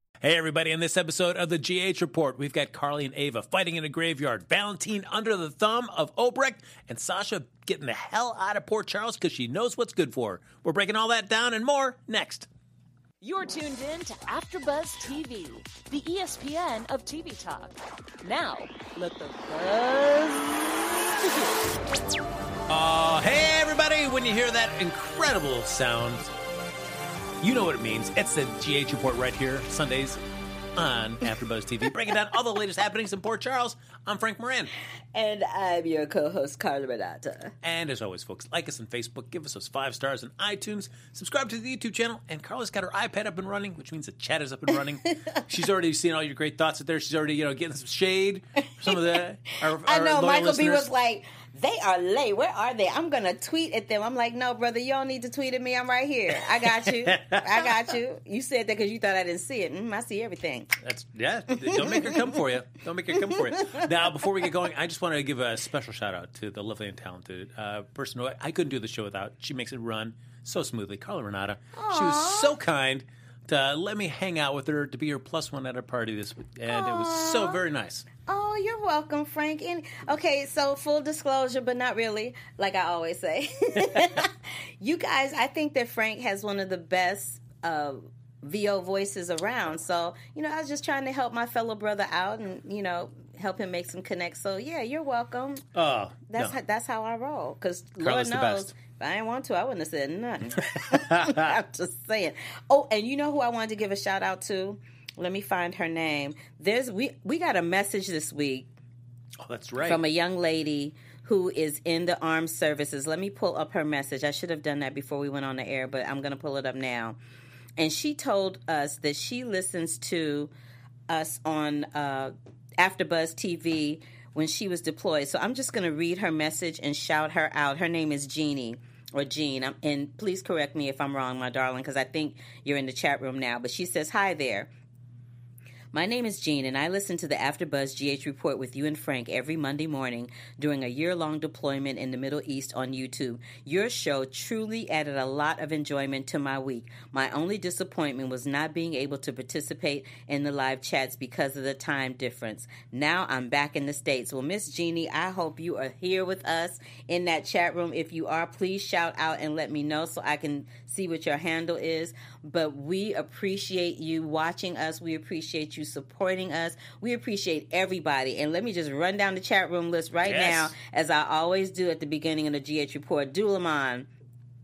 Hey, everybody, in this episode of the GH Report, we've got Carly and Ava fighting in a graveyard, Valentine under the thumb of Obrecht, and Sasha getting the hell out of Port Charles because she knows what's good for her. We're breaking all that down and more next. You're tuned in to AfterBuzz TV, the ESPN of TV talk. Now, let the buzz begin. Uh, hey, everybody, when you hear that incredible sound, you know what it means. It's the GH Report right here, Sundays on AfterBuzz TV, breaking down all the latest happenings in Port Charles. I'm Frank Moran. And I'm your co-host, Carla Renata. And as always, folks, like us on Facebook, give us those five stars on iTunes, subscribe to the YouTube channel, and Carla's got her iPad up and running, which means the chat is up and running. She's already seen all your great thoughts out there. She's already, you know, getting some shade some of the our, our I know Michael listeners. B was like, they are late. Where are they? I'm gonna tweet at them. I'm like, no, brother, you don't need to tweet at me. I'm right here. I got you. I got you. You said that because you thought I didn't see it. Mm, I see everything. That's yeah. Don't make her come for you. Don't make her come for you. Now, before we get going, I just want to give a special shout out to the lovely and talented uh, person who I couldn't do the show without. She makes it run so smoothly. Carla Renata. She was so kind to let me hang out with her to be her plus one at a party this week, and it was so very nice. Oh, you're welcome, Frank. And okay, so full disclosure, but not really, like I always say. you guys, I think that Frank has one of the best uh, VO voices around. So, you know, I was just trying to help my fellow brother out and, you know, help him make some connects. So, yeah, you're welcome. Oh, That's no. how, that's how I roll. Because Lord knows, best. if I didn't want to, I wouldn't have said nothing. I'm just saying. Oh, and you know who I wanted to give a shout out to? Let me find her name. There's we we got a message this week oh, that's right. from a young lady who is in the armed services. Let me pull up her message. I should have done that before we went on the air, but I'm going to pull it up now. And she told us that she listens to us on uh, AfterBuzz TV when she was deployed. So I'm just going to read her message and shout her out. Her name is Jeannie or Jean. And please correct me if I'm wrong, my darling, because I think you're in the chat room now. But she says, Hi there. My name is Jean, and I listen to the AfterBuzz GH Report with you and Frank every Monday morning during a year-long deployment in the Middle East on YouTube. Your show truly added a lot of enjoyment to my week. My only disappointment was not being able to participate in the live chats because of the time difference. Now I'm back in the States. Well, Miss Jeannie, I hope you are here with us in that chat room. If you are, please shout out and let me know so I can see what your handle is. But we appreciate you watching us. We appreciate you supporting us. We appreciate everybody. And let me just run down the chat room list right Yes. now, as I always do at the beginning of the GH report. Dulamon.